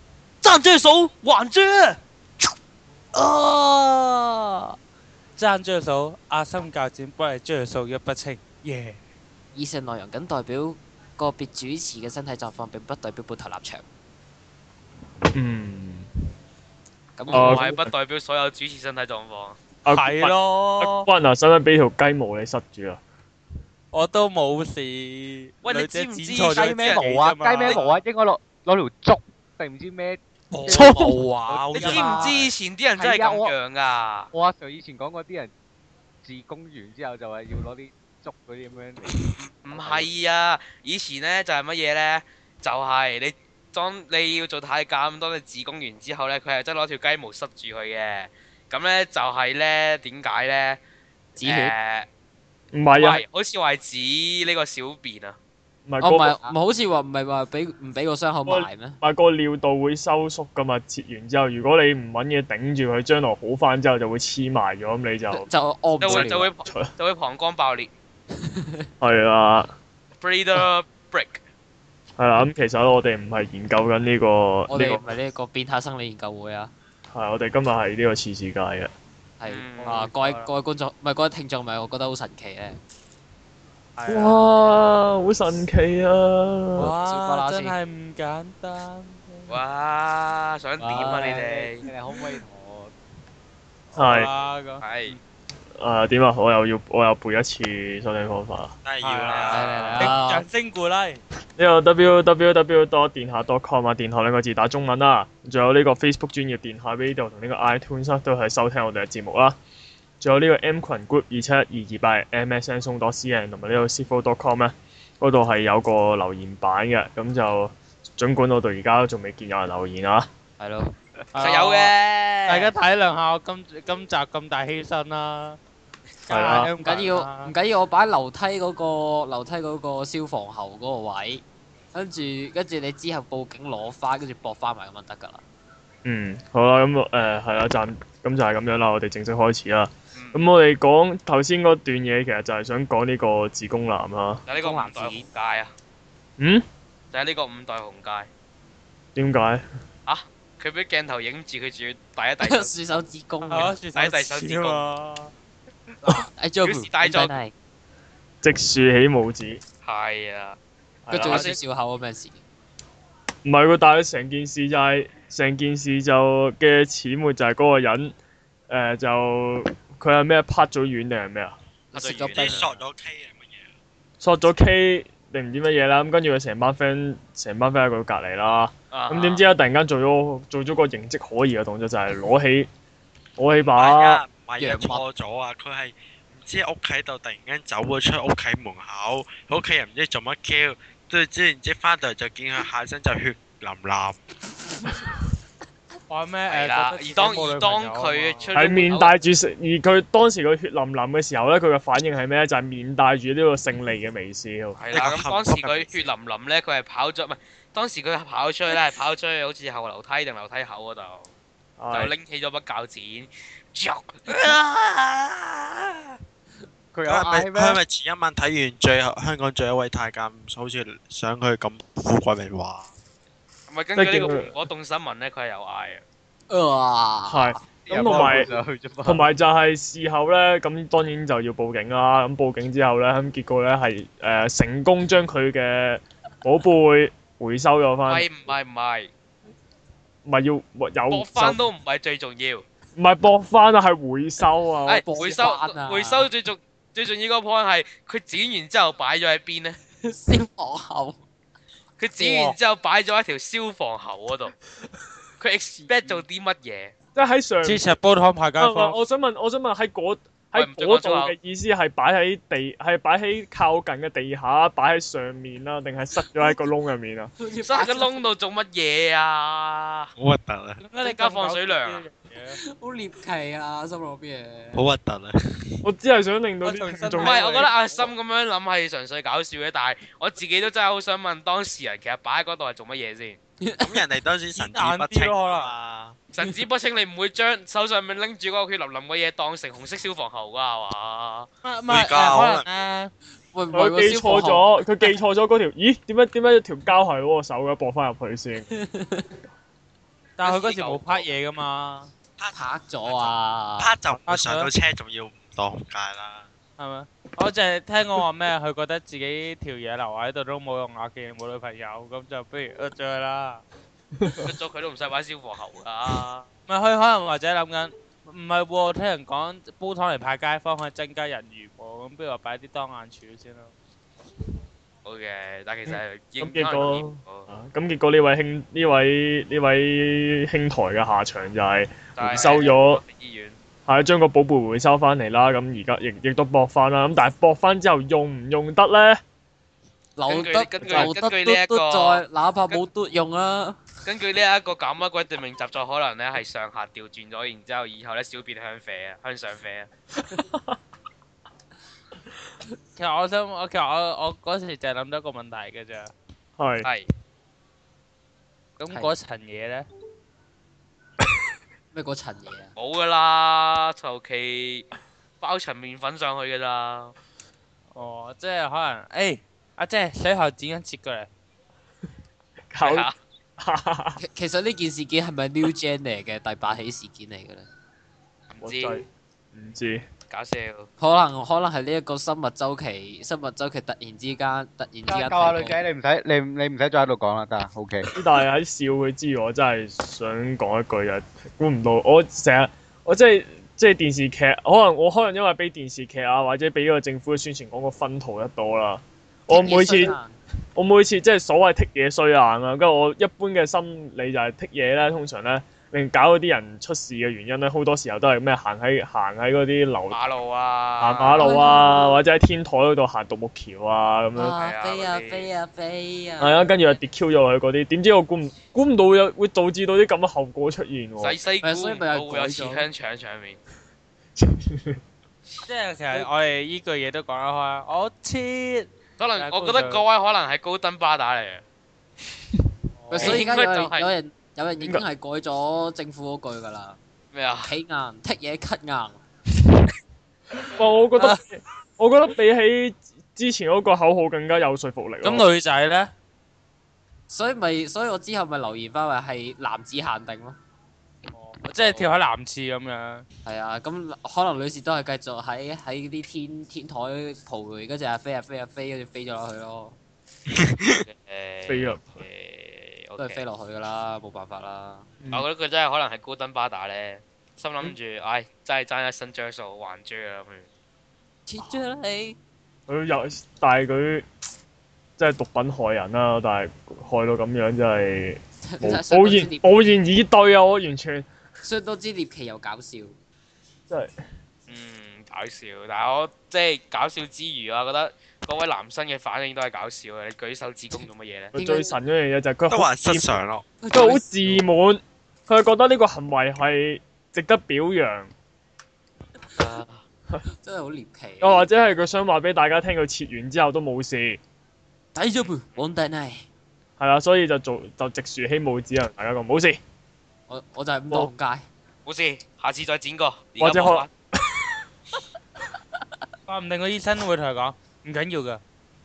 爭張數還張 Ờ. 啊！爭啫數，阿心教剪幫你啫數一不清，耶！以上內容僅代表個別主持嘅身體狀況，並不代表本台立場。嗯，咁唔啊係不代表所有主持身體狀況。阿係咯。君啊，使唔使俾條雞毛你塞住啊？我都冇事。喂你女仔知唔知剪錯咗雞隻咩耳毛啊，啫嘛雞咩毛啊，應該攞攞條竹定唔知咩？我粗冇啊！你知好似唔知以前啲人真係係啊咁我樣㗎？我阿 Sir 以前講過啲人自公完之後就係要攞啲竹嗰啲咁樣唔嚟。係啊，以前咧就係乜嘢咧？就係、你當你要做太監，當你自宮完之後咧，佢係真攞條雞毛塞住佢嘅。咁咧就係咧點解咧？止血，誒唔係啊，喂好似話係指呢個小便啊。唔係我唔係個唔係好似話唔係話俾唔俾個傷口埋咩？唔係個尿道會收縮噶嘛，切完之後，如果你唔揾嘢頂住佢，將來好翻之後就會黐埋咗，咁 你就就就我唔就會識就會就會膀胱爆裂係啦， ，breather break。係啦。咁其實我哋唔係研究緊呢個我呢哋唔個，係呢個變態生理研究會啊，係我哋今日係呢個次世界嘅。係嗯啊，冇錯各位啦各位觀眾唔係各位聽眾，咪我覺得好神奇咧。係啊哇！好神奇啊！哇！真係唔簡單。哇！想點啊你哋？你哋可唔可以同我？係哇咁係誒點啊？我又要我又背一次收聽方法啊。梗係係要啊啦。Ờ. 係啊掌聲鼓勵。呢個 www 多電下 .com 啊，電下兩個字打中文啦。仲有呢個 Facebook 專業電下 radio 同呢個 iTunes 啊都係收聽我哋嘅節目啦。仲有呢個 M 群 group 二七一二二八 MSN 松多 CN 同埋呢個 c f o .com 咧，嗰度係有個留言版嘅。咁就儘管我到而家都仲未見有人留言啊。係咯，實有嘅。。大家體諒下我今今集咁大犧牲啦。係加啦 M 唔緊要，唔緊要，我擺樓梯嗰個樓梯嗰個消防喉嗰個位，跟住跟住你之後報警攞翻，跟住駁翻埋咁就得㗎啦。嗯，好啦，咁誒係啦，暫咁就係咁樣啦，我哋正式開始啦。嗯咁我哋講頭先嗰段嘢，其實就係想講呢個子宮男啦。就係呢個五代紅界啊！嗯？就係呢個五代紅界，點解？佢俾鏡頭影住佢仲要 第一第一。樹手指公，啊！雪手第一手指指啊！哎 j o 表示大作係直樹起拇指。係啊，佢係仲啦有少少口咁咩事？唔係喎，但係成件事就係、成件事就嘅始末就係嗰個人誒、呃就佢係咩拍咗丸定係咩啊？食就咗完你冰，索咗 K 係乜嘢？索咗 K 定唔知乜嘢啦，咁跟住佢成班 friend 成班 friend 喺佢隔離啦，咁咁點知啊咧突然間做咗做咗個形跡可疑嘅動作，就係、攞起攞哎起係把啊，唔係啊，藥物錯咗啊！佢係唔知喺屋企度突然間走咗出屋企門口，佢屋企人唔知做乜 Q，跟住之然之翻到嚟就見佢下身就血淋淋。話咩？係誒，啦。覺得自而己當冇而女當朋友啊佢嘛出係咗門面口帶住食，而佢當時佢血淋淋嘅時候咧，佢嘅反應係咩咧？就係、面帶住呢個勝利嘅微笑。係啦，咁當時佢血淋淋咧，佢係跑咗，唔係當時佢跑出去咧，係跑出去好似後樓梯定樓梯口嗰度，就係拎起咗把鉸剪，啊佢有佢係咪嗌佢係咩？咪前一晚睇完最後香港最後一位太監，好似想佢咁富貴榮華？唔係根據呢個蘋果動新聞咧，佢係有嗌嘅。啊哇！係咁同埋就去啫嘛 同埋就係事後咧，咁當然就要報警啦。咁報警之後咧，咁結果咧係誒成功將佢嘅寶貝回收咗翻，係唔係唔係？唔係要有搏翻都唔係最重要，唔係駁翻啊，係回收啊。係搏回收返啊回收最重最重要個 point 係佢剪完之後擺咗喺邊咧？消防喉，佢剪完之後擺咗喺條消防喉嗰度，佢 expect 做啲乜嘢？即係喺上支持煲湯派街唔係坊。我想問，我想問喺嗰喂喺唔准講嗰度粗口嘅意思係擺喺地，係擺喺靠近嘅地下，擺喺上面啦，定係塞咗喺個窿入面啊？塞喺個窿度做乜嘢啊？好核突啊！點解你即刻放水涼啊咁搞笑嘅好獵奇啊！心諗邊嘢？好核突啊！我只係想令到我重新啲聽唔眾睇係，我覺得阿心咁樣諗係純粹搞笑嘅，但係我自己都真係好想問當事人其實擺喺嗰度係做乜嘢先？咁人哋當時神志眼不啲清咯 啊！神志不清，你唔會將手上面拎住嗰個血淋淋嘅嘢當成紅色消防喉㗎係嘛？唔係唔會係㗎誒可能咧，喂唔係佢喎，記消錯防喉咗，佢記錯咗嗰條，咦？點解點解條膠係嗰個手嘅？播翻入去先。但係佢嗰時冇拍嘢噶嘛，拍咗啊！啪就唔會上到車，仲要唔當街啦。係咪？我就係聽講話咩，佢覺得自己條嘢留喺度都冇用眼鏡，冇女朋友，咁就不如呃咗佢啦。出咗佢都唔使玩消防喉啦。唔係佢可能或者諗緊，唔係喎，聽人講煲湯嚟派街坊可以增加人緣喎，咁不如話擺啲當眼處先啦。好嘅，但其實係應咁該結果係唔好啊咁結果呢位兄呢位呢位兄台嘅下場就係但係收咗醫院。係將個寶貝回收翻嚟啦。咁而家亦亦都駁翻啦。咁但係駁翻之後用唔用得咧？留據得根據留得根據呢一嘟嘟個在，哪怕冇嘟用啊！根據呢一個搞乜鬼對命集作，可能咧係上下調轉咗，然之後以後咧小便向肥啊，向上肥啊。其實我想，我其實我我嗰時就係諗到一個問題嘅咋，係係咁係嗰層嘢咧，咩嗰層嘢啊？冇噶啦，求其包層麵粉上去噶咋。哦，即係可能，誒，阿姐水喉剪緊切過嚟。靠 係啊其其實呢件事件係咪 New Gen 嚟嘅第八起事件嚟嘅咧？唔我知真係唔知。搞笑。可能可能係呢一個生物周期，生物周期突然之間，突然之間提教高下女仔，你唔使你唔你唔使再喺度講啦，得啊，OK。咁但係喺笑佢之餘，我真係想講一句啊！估唔到我成日我真係即係電視劇，可能我可能因為俾電視劇啊，或者俾個政府嘅宣傳廣告薰陶得多啦。我每次我每次即係所謂剔嘢衰硬啊，跟住我一般嘅心理就係剔嘢咧，通常咧令搞嗰啲人出事嘅原因咧，好多時候都係咩行喺行喺嗰啲樓馬路行啊，馬路啊，或者喺天台嗰度行獨木橋啊咁樣。係啊啊飛啊嗰啲飛啊飛啊！係啊，跟住又跌 Q 咗落去嗰啲，點知我估唔估唔到有會導致到啲咁嘅後果出現西喎。西咪所以估咪係唔到會有改切咗香腸場面。即係其實我哋呢句嘢都講得開啊，我切，可但能係我覺得高上嗰位可能係高登巴打嚟嘅。咪所以而應該家有就係人有人有人已經係改咗政府嗰句㗎啦，咩啊？ 企硬剔嘢咳硬。 哇我覺得我覺得比起之前嗰個口號更加有說服力咯。咁女仔咧，所以咪，所以我之後咪留言翻話係男子限定咯。即係跳喺男廁咁樣，係啊，咁可能女士都係繼續喺喺啲天天台蒲會，跟住啊飛啊飛啊飛，跟住飛咗落去咯，誒飛入誒都係飛，OK。落去㗎啦，冇辦法啦。我覺得佢真係可能係高登巴打咧，心嗯諗住，唉，真係爭一身張數，還追啊咁樣。切咗啦你！佢又但係佢即係毒品害人啦，但係害到咁樣真係無真係相無言當之獵無言以對啊！我完全相當之獵奇又搞笑。真係嗯，搞笑，但係我即係搞笑之餘啊，我覺得嗰位男生嘅反應都係搞笑嘅。你舉手指公做乜嘢呢？佢最神嗰樣嘢就係佢都好話失常咯。佢好自滿，佢係覺得呢個行為係值得表揚。啊真係好獵奇。哦又或者係佢想話俾大家聽，佢切完之後都冇事，抵咗部王大奶，係啦，所以就做就直樹希冇指人，大家講冇事，我我就係咁當街。冇事，下次再剪過。而家或者冇啊話唔定個醫生會同佢講唔緊要噶，